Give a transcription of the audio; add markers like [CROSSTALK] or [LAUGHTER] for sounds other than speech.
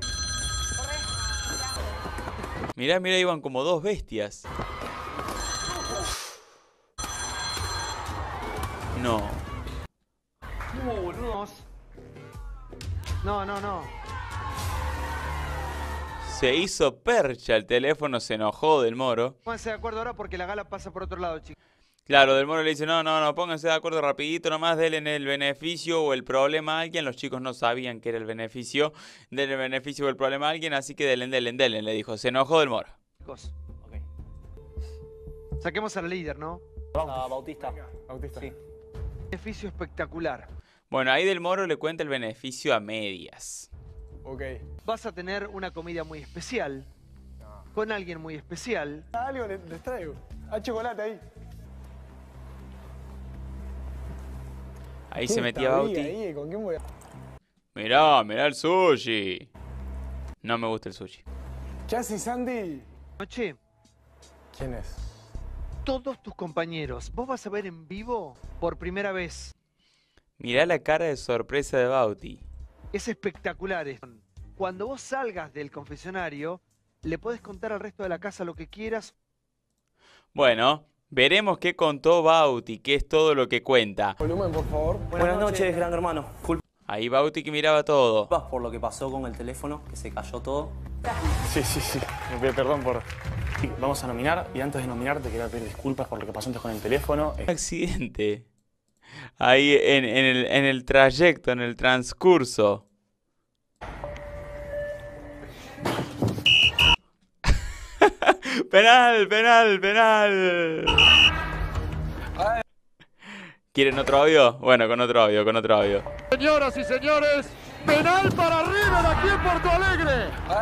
Mirá, mirá, iban como dos bestias. No. No, no, no. Se hizo percha, el teléfono se enojó del moro. Pónganse de acuerdo ahora porque la gala pasa por otro lado, chicos. Claro, del moro le dice, no, no, no, pónganse de acuerdo rapidito, nomás denle el beneficio o el problema a alguien. Los chicos no sabían que era el beneficio, denle el beneficio o el problema a alguien, así que denle, denle, denle, le dijo. Se enojó del moro. Chicos. Saquemos al líder, ¿no? Ah, Bautista. Bautista. Sí. Beneficio espectacular. Bueno, ahí del moro le cuenta el beneficio a medias. Ok. Vas a tener una comida muy especial. Con alguien muy especial. Algo les, les traigo. Hay chocolate ahí. Ahí se ¿Quién metía Bauti. ahí? ¿Con quién voy a...? Mirá, mirá el sushi. No me gusta el sushi. ¿Qué haces, Sandy? Noche, ¿Quién es? todos tus compañeros, vos vas a ver en vivo por primera vez. Mirá la cara de sorpresa de Bauti. Es espectacular esto. Cuando vos salgas del confesionario, le podés contar al resto de la casa lo que quieras. Bueno, veremos qué contó Bauti, qué es todo lo que cuenta. Volumen, por favor. Buenas, noches, gran hermano. Ahí Bauti que miraba todo. Disculpas por lo que pasó con el teléfono, que se cayó todo. Sí, sí, sí. Me pido perdón por. Vamos a nominar y antes de nominar te quería pedir disculpas por lo que pasó antes con el teléfono. Eh, Un accidente. Ahí en, en el, en el trayecto, en el transcurso. [LAUGHS] penal, penal, penal. ¿Quieren otro audio? Bueno, con otro audio, con otro audio. Señoras y señores, penal para River aquí en Porto Alegre.